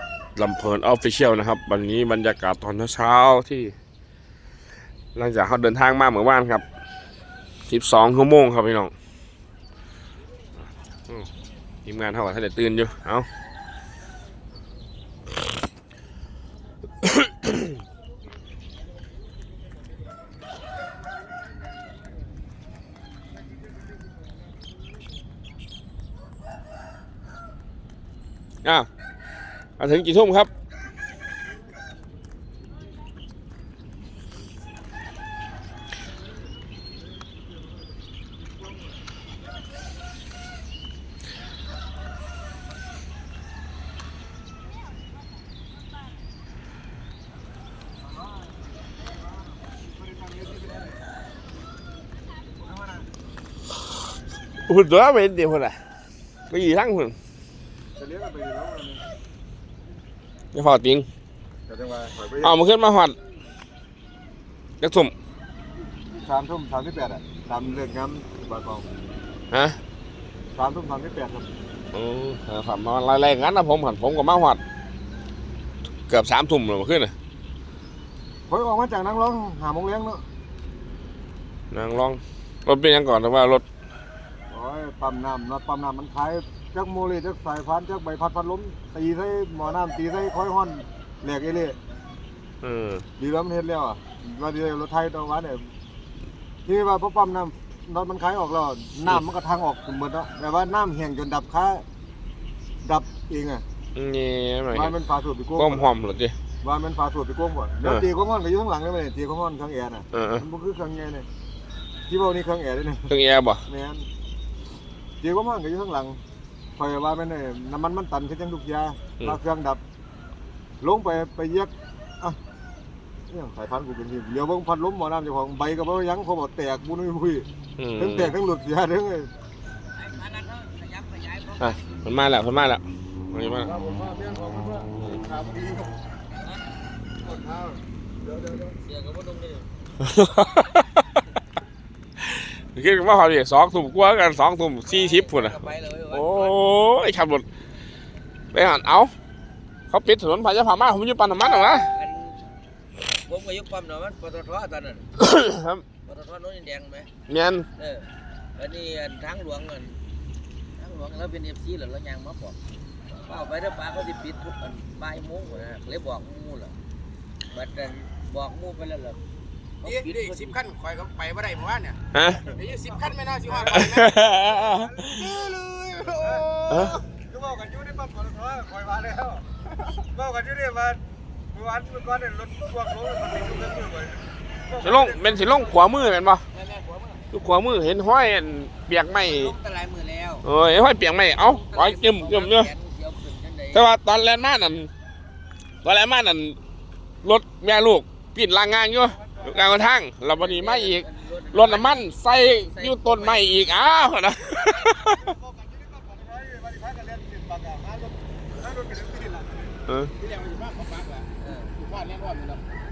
ลำเพลินออฟฟิเชียลนะครับ วันนี้บรรยากาศตอนเช้าที่ หลังจากเขาเดินทางมาเมื่อวานครับ12ชั่วโมงครับพี่น้องทีมงานเขาก็ท่านได้ตื่นอยู่เอา อ้าวมาถึงกี่ทุ่มครับหุ่นตัวเป็นเดีย จะเลี้ยงกันไปอยู่แล้วมันจะพอติงแต่จังหวะหอยไปเอามาขึ้นมาหอดจักทุ่มสามทุ่มสามที่แปดอะตามเรื่องงามบาทองฮะสามทุ่มสามที่แปดครับอืมครับมาไล่ๆงั้นนะผมหันผมกับมาหอด เกือบสามทุ่มเลยมาขึ้นน่ะหอยออกมาจากนังร้องหาโมงเลี้ยงเนาะนางลองรถเป็นยังก่อนแต่ว่ารถ โอ้ยปั๊มน้ำรถปั๊มน้ำมันขาย จักโมเลจักสายฟ้านจักใบพัดพัดลมตีใส่หมอน้ำตีใส่ค้อยห้อนแหลกเอเล่เออดีแล้วมันเฮ็ดแล้วอะว่าดีแล้วรถไทยตอนวันเนี่ยที่ว่าพอปั๊มน้ำรถมันขายออกแล้วน้ำมันก็ทางออกหมดแล้วแต่ว่าน้ำแห้งจนดับค้าดับเองอะนี่หน่อยว่ามันฝาสูบไปกู้ก้มหอมเหรอจีว่ามันฝาสูบไปกู้บ่เดี๋ยวเออตีก้มห้อนก็อยู่ข้างหลังเลยมั้ยตีก้มห้อนเครื่องแอร์น่ะเออเออมันบ่คือเครื่องไงเนี่ยที่บอกนี่เครื่องแอร์ด้วยเนี่ยเครื่องแอร์บ่แม่นตีก้มห้อนก็อยู่ข้างหลังค อยว่ามันเนี่ยน้ำมันมันตันคือจังทุกอยางว่าเครื่องดับ ลงไปไปเย็ดอะเนี่ยสายพันธุ์กูเป็นที่เดี๋ยวเบิ่งพัดลมหมอน้ำเจ้าของใบก็บ่ยังเขาบอกแตกบุ้ยบุ้ยอืมทั้งแตกทั้งหลุดเสียทั้งไอ้อะมันมาแล้วมันมาแล้วมันมาแล้วครับผมว่าเรื่องของมันว่าขาพอดีครับกดเท้าเดี๋ยวเดี๋ยวเดี๋ยวเสียกับว่าตรงนี้ คิดว่าเขาดิสองทุ่มกว่ากันสองทุ่มสี่สิบพุ่นอะไปเลยโอ้ย ขับรถไปหันเอา เขาปิดถนนพายาพามาผมอยู่ปั๊มน้ำมันหรอวะอันผมก็ยกความหน่อยมันปตทตอนนั้นครับปตทโน้นดินแดงไหมเมียนเอออันนี้อันทางหลวงอันทางหลวงแล้วเป็นเอฟซีหรือแล้วยังมาบอกเอาไปเด้อป้าเขาสิปิดทุกอันบ่ายโมงนะเลยบอกหมู่ล่ะบัดนั้นบอกหมู่ไปแล้วล่ะเขานี่ปิดนี่สิบขั้นข่อยก็ไปบ่ได้เมื่อวานเนี่ยฮะเดี๋ยวสิบขั้นไม่น่าสิว่าซื้อ เลยโอ้เอ้อก็บอกกันอยู่ในปั๊มปตทคอยมาแล้วบอกกันอยู่เนี่ยมาเมื่อวานเมื่อก่อนเนี่ยรถพวกรถมันติดอยู่เครื่องมือไว้สิลงเป็นสิลงขวามือเป็นปะแม่แม่ผัวมึงลูกขวามือเห็นห้อยอันเปียกไหมลงตะไลมือแล้วเอ้ยห้อยเปียกไหมเอ้าห้อยเกิ่มเกิ่มเนาะแขนเสียวขึ้นจังใดแต่ว่าตอนแลนด์มานั่นตอนแลนด์มานั่นรถแม่ลูกปิดลางงานอยู่กลางทางเราบันนี้มาอีกรถน้ำมันใส่อยู่ต้นไม้อีกอ้าวนะ เออที่แรกมันอยู่บ้านเขาปักแหละเอออยู่บ้านแน่นอนอยู่แล้ว